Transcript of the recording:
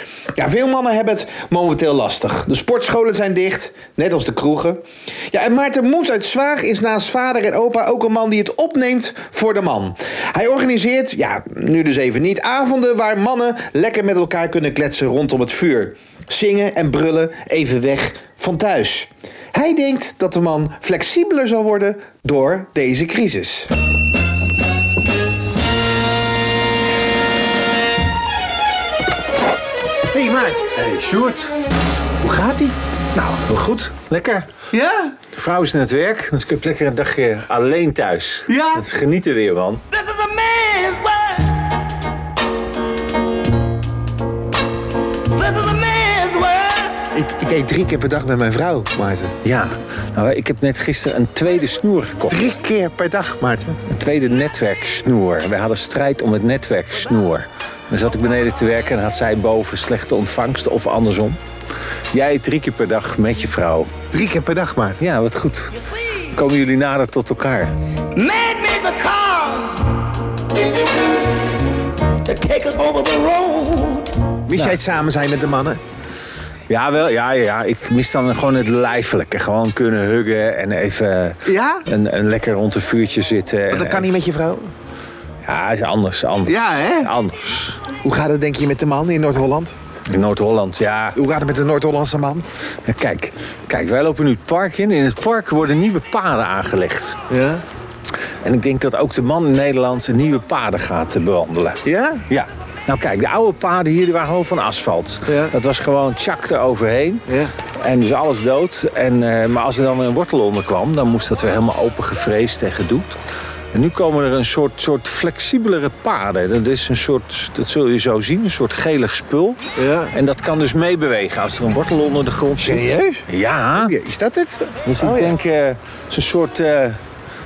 Ja, veel mannen hebben het momenteel lastig. De sportscholen zijn dicht, net als de kroegen. Ja, en Maarten Moes uit Zwaag is naast vader en opa ook een man die het opneemt voor de man. Hij organiseert, ja, nu dus even niet, avonden waar mannen lekker met elkaar kunnen kletsen rondom het vuur. Zingen en brullen even weg van thuis. Hij denkt dat de man flexibeler zal worden door deze crisis. Hey Maart, Hey Sjoerd, hoe gaat ie? nou, heel goed. Lekker. Ja? De vrouw is aan het werk, dus ik heb lekker een dagje alleen thuis. Ja. Dat is genieten weer, man. This is a man's world. This is a man's world. Ik, ik eet drie keer per dag met mijn vrouw, Maarten. Ja. Nou, ik heb net gisteren een tweede snoer gekocht. Drie keer per dag, Maarten. Een tweede netwerksnoer. We hadden strijd om het netwerksnoer. Dan zat ik beneden te werken en had zij boven slechte ontvangst of andersom. Jij drie keer per dag met je vrouw. Drie keer per dag, Maarten. Ja, wat goed. You see, Komen jullie nader tot elkaar? man made the cars to take us over the road. Mis Nou. jij het samen zijn met de mannen? Ja, wel, ja, ja, ja. Ik mis dan gewoon het lijfelijke. Gewoon kunnen huggen en even Ja? een, een lekker rond een vuurtje zitten. Want en- dat kan niet met je vrouw. Ja, is anders, anders. Ja, hè? Anders. Hoe gaat het denk je met de man in Noord-Holland? In Noord-Holland, ja. Hoe gaat het met de Noord-Hollandse man? Ja, Kijk, kijk, wij lopen nu het park in. In het park worden nieuwe paden aangelegd. Ja? En ik denk dat ook de man in Nederland zijn nieuwe paden gaat eh, bewandelen. Ja? Ja. Nou kijk, de oude paden hier die waren gewoon van asfalt. Ja. Dat was gewoon tjak eroverheen. Ja. En dus alles dood. En, eh, maar als er dan weer een wortel onder kwam, dan moest dat weer helemaal open gevreesd en gedoet. En nu komen er een soort, soort flexibelere paden. Dat is een soort, dat zul je zo zien, een soort gelig spul. Ja. En dat kan dus meebewegen als er een wortel onder de grond zit. Serieus? Ja. Ja, Is dat het? Oh, Dus ik denk, eh, het is een soort, eh,